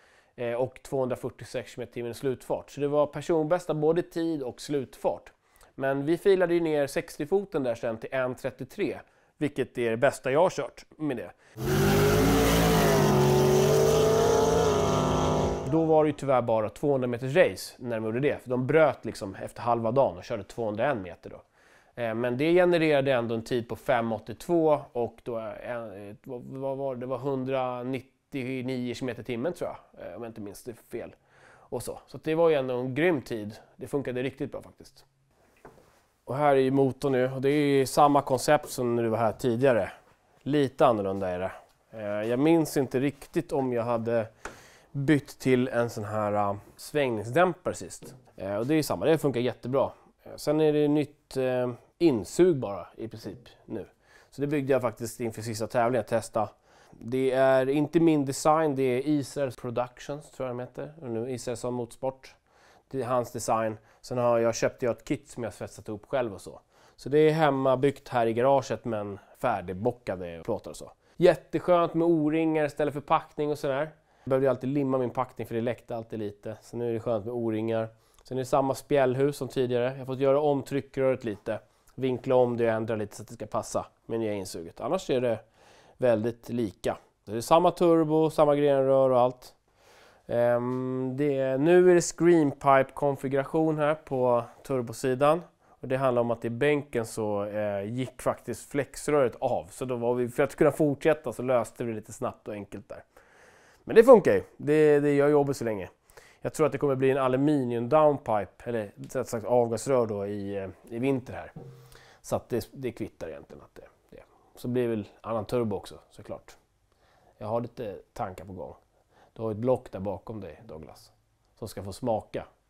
Eh, och 246 km i slutfart. Så det var personbästa både tid och slutfart. Men vi filade ju ner 60-foten där sen till 1.33, vilket är det bästa jag har kört med det. Då var det ju tyvärr bara 200 meters race när de gjorde det. För de bröt liksom efter halva dagen och körde 201 meter då. Eh, men det genererade ändå en tid på 5.82 och då, eh, vad var det, det var 199 km i timmen tror jag, eh, om jag inte minns det fel. Och så. så det var ju ändå en grym tid. Det funkade riktigt bra faktiskt. Och här är ju motorn nu och det är samma koncept som när du var här tidigare. Lite annorlunda är det. Jag minns inte riktigt om jag hade bytt till en sån här uh, svängningsdämpare sist. Uh, och det är samma, det funkar jättebra. Uh, sen är det nytt uh, insug bara i princip nu. Så det byggde jag faktiskt inför sista tävlingen, testa. Det är inte min design, det är Israels Productions tror jag de heter. Israelsson Motorsport. Det är hans design. Sen har jag köpt jag ett kit som jag svetsat ihop själv och så. Så det är hemmabyggt här i garaget men färdigbockade plåtar och så. Jätteskönt med O-ringar istället för packning och sådär. Jag behövde alltid limma min packning för det läckte alltid lite. Så nu är det skönt med O-ringar. Sen är det samma spjällhus som tidigare. Jag har fått göra om tryckröret lite. Vinkla om det och ändra lite så att det ska passa med nya insuget. Annars är det väldigt lika. Det är samma turbo, samma grenrör och allt. Um, det är, nu är det screenpipe konfiguration här på turbosidan. Och det handlar om att i bänken så eh, gick faktiskt flexröret av. Så då var vi, för att kunna fortsätta så löste vi det lite snabbt och enkelt där. Men det funkar ju. Det, det gör jobbet så länge. Jag tror att det kommer bli en aluminium downpipe, eller rätt sagt avgasrör då i, eh, i vinter här. Så att det, det kvittar egentligen att det, det. Så blir det väl annan turbo också såklart. Jag har lite tankar på gång. Du har ett block där bakom dig Douglas. Som ska få smaka.